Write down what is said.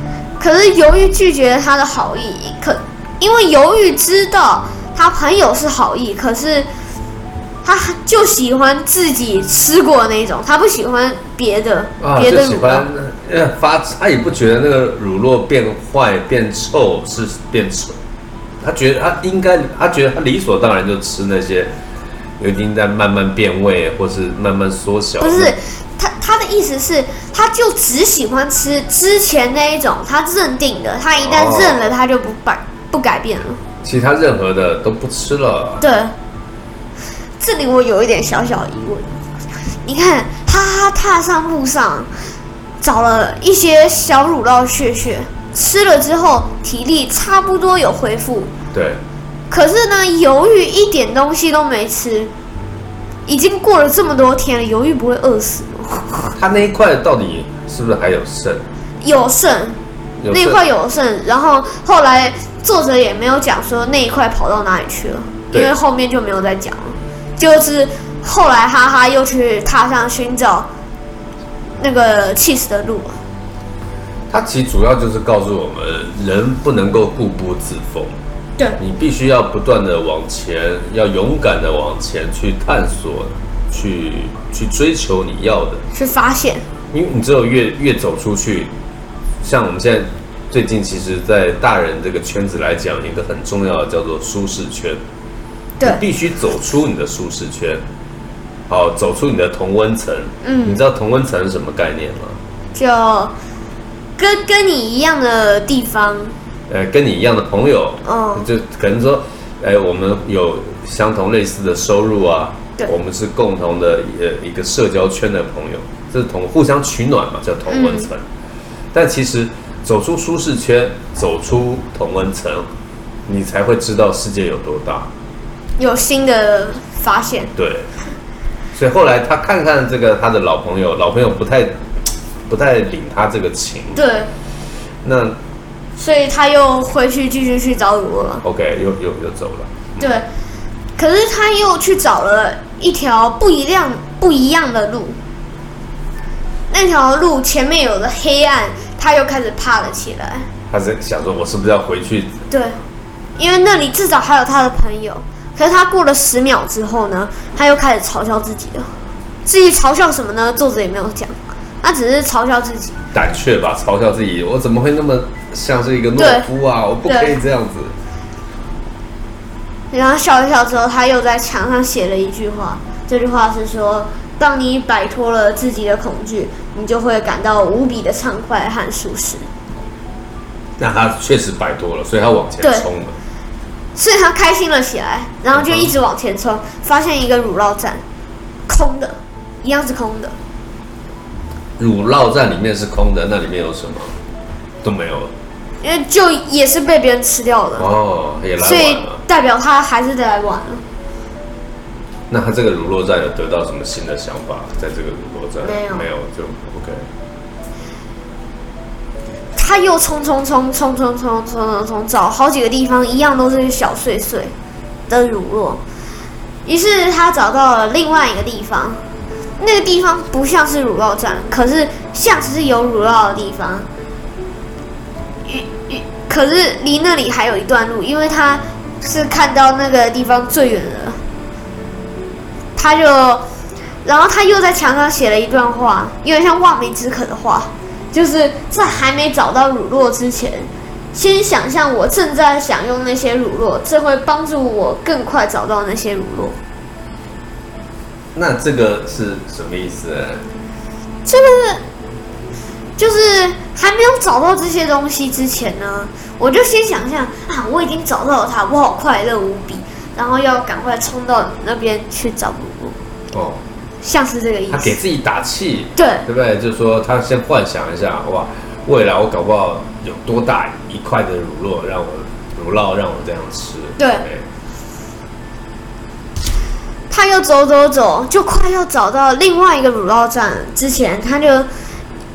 可是由于拒绝了他的好意，可因为由于知道他朋友是好意，可是他就喜欢自己吃过的那种，他不喜欢别的、啊，别就的喜乳欢酪。呃发，他也不觉得那个乳酪变坏、变臭是变臭，他觉得他应该，他觉得他理所当然就吃那些已经在慢慢变味或是慢慢缩小。不是，他他的意思是，他就只喜欢吃之前那一种，他认定的，他一旦哦认了，他就不改不改变了。其他任何的都不吃了。对，这里我有一点小小疑问。你看，哈哈，踏上路上，找了一些小乳酪屑屑，吃了之后体力差不多有恢复，对，可是呢，鱿鱼一点东西都没吃，已经过了这么多天了，鱿鱼不会饿死吗？它啊那一块到底是不是还有剩？有剩，有那剩块有剩，然后后来作者也没有讲说那一块跑到哪里去了，因对为后面就没有再讲了。就是后来哈哈又去踏上寻找那个 cheese 的路，它其实主要就是告诉我们，人不能够固步自封，对你必须要不断的往前，要勇敢的往前去探索，去去追求你要的。去发现，因为你只有越越走出去，像我们现在最近，其实，在大人这个圈子来讲，有一个很重要的叫做舒适圈，对你必须走出你的舒适圈，好，走出你的同温层。嗯你知道同温层是什么概念吗？就跟跟你一样的地方，呃，跟你一样的朋友，嗯就可能说，哎、我们有相同类似的收入啊，对我们是共同的呃一个社交圈的朋友，这是同互相取暖嘛，叫同温嗯层。但其实走出舒适圈，走出同温层，你才会知道世界有多大。有新的发现，对，所以后来他看看这个他的老朋友，老朋友不太不太领他这个情，对，那所以他又回去继续去找乳酪了。 OK 又又又走了。对，可是他又去找了一条不一样不一样的路，那条路前面有了黑暗，他又开始怕了起来。他是想说，我是不是要回去对，因为那里至少还有他的朋友。可是他过了十秒之后呢，他又开始嘲笑自己了。至于嘲笑什么呢？作者也没有讲，他只是嘲笑自己。胆怯吧，嘲笑自己，我怎么会那么像是一个懦夫啊？我不可以这样子。然后笑一笑之后，他又在墙上写了一句话，这句话是说：当你摆脱了自己的恐惧，你就会感到无比的畅快和舒适。那他确实摆脱了，所以他往前冲了。所以他开心了起来，然后就一直往前冲，发现一个乳酪站，空的，一样是空的，乳酪站里面是空的，那里面有什么？都没有了。因为就也是被别人吃掉了，哦，也来嗯所以晚了。代表他还是得来晚了。那他这个乳酪站有得到什么新的想法？在这个乳酪站没有没有就 OK。他又冲冲冲冲冲冲冲冲冲，找好几个地方，一样都是小碎碎的乳酪。于是他找到了另外一个地方，那个地方不像是乳酪站，可是像是有乳酪的地方。与与，可是离那里还有一段路，因为他是看到那个地方最远的，他就，然后他又在墙上写了一段话，有点像望梅止渴的话，就是在还没找到乳酪之前。先想象我正在享用那些乳酪，这会帮助我更快找到那些乳酪。那这个是什么意思呢？这个就是还没有找到这些东西之前呢，我就先想象啊，我已经找到了它，我好快乐无比，然后要赶快冲到那边去找乳酪，哦，像是这个意他给思。自己打气，对对不对？就是说他先幻想一下，哇，未来我搞不好有多大一块的乳酪让我乳酪让我这样吃。对哎他又走走走，就快要找到另外一个乳酪站之前，他就